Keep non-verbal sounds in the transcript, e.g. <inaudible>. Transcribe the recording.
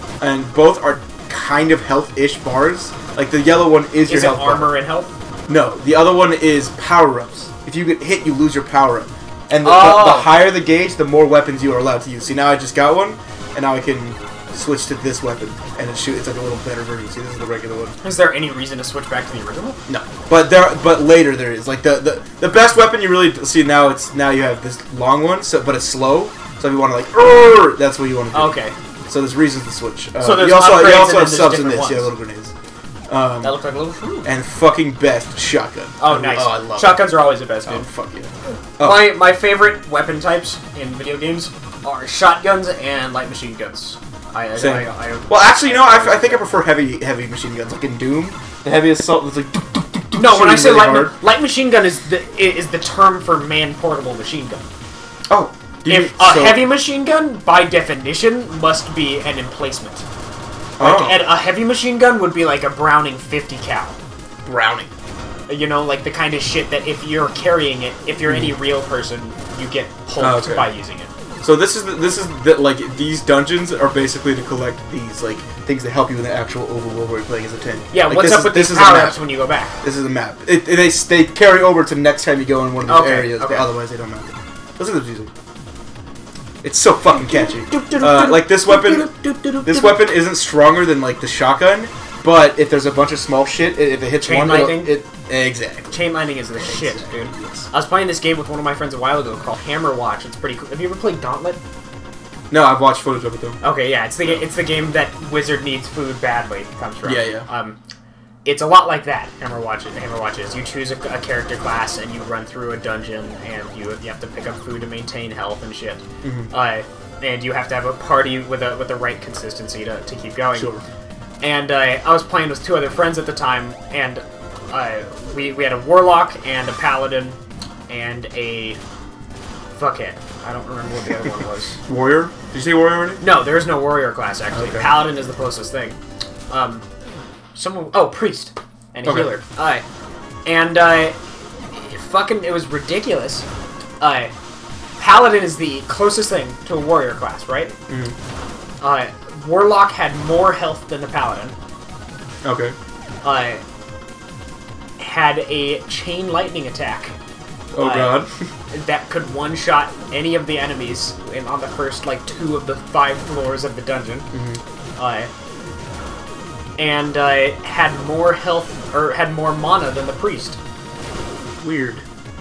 and both are kind of health-ish bars. Like the yellow one is, your Is it health bar. armor and health? No, the other one is power-ups. If you get hit, you lose your power-up. And the, Oh. the, the oh. higher the gauge, the more weapons you are allowed to use. See, now I just got one, and now I can switch to this weapon, and it shoot. It's like a little better version. See, this is the regular one. Is there any reason to switch back to the original? No, but there, but later there is like the the, the best weapon you really see now. It's now you have this long one, so but it's slow. So if you want to like, that's what you want to do. Okay. So there's reasons to switch. Uh, So there's you also you also have subs in this. different Yeah, little grenades. Um, That looks like a little fruit. and fucking best shotgun. Oh, I- nice. Oh, I love Shotguns are always the best, it. dude. Oh fuck yeah. Oh. My my favorite weapon types in video games are shotguns and light machine guns. I, I, Same. I, I, Well, actually, you know, I, I think I prefer heavy heavy machine guns, like in Doom. The heavy assault was like. no. When I say really light, ma- light machine gun is the is the term for man portable machine gun. Oh, do you- If a so- heavy machine gun, by definition, must be an emplacement. oh, And a heavy machine gun would be like a Browning 50 cal. Browning. You know, like the kind of shit that if you're carrying it, if you're any hmm. real person, you get pulled Oh, okay. by using it. So this is the, this is the, like these dungeons are basically to collect these like things that help you in the actual overworld where you're playing as a tank. Yeah, Like, what's up is- with this these power ups when you go back? This is a map. It, it- they they carry over to next time you go in one of those Okay, areas, okay. but otherwise they don't matter. Listen to the music. It's so fucking catchy. Uh, like this weapon, this weapon isn't stronger than like the shotgun, but if there's a bunch of small shit, if it hits Chain one, lightning? it exactly. Chain lightning is the shit, dude. I was playing this game with one of my friends a while ago called Hammerwatch. It's pretty cool. Have you ever played Gauntlet? No, I've watched footage of it though. Okay, yeah, it's the it's the game that Wizard needs food badly comes from. Yeah, yeah. Um, it's a lot like that. Hammer watches. Hammerwatch is you choose a, a character class and you run through a dungeon and you you have to pick up food to maintain health and shit. Mm-hmm. Uh, and you have to have a party with a with the right consistency to, to keep going. Sure. And uh, I was playing with two other friends at the time, and uh, we we had a warlock and a paladin and a fuck it. I don't remember what the other one was. <laughs> Warrior? Did you say warrior? No, there is no warrior class actually. Okay. Paladin is the closest thing. Um, someone. Oh, priest and a Okay. healer. All right, and uh, fucking, it was ridiculous. Uh, paladin is the closest thing to a warrior class, right? Mm-hmm. Uh, warlock had more health than the paladin. Okay. Uh, had a chain lightning attack Oh Uh, god. <laughs> that could one shot any of the enemies in, on the first like two of the five floors of the dungeon. Uh, and uh, had more health or had more mana than the priest. Weird.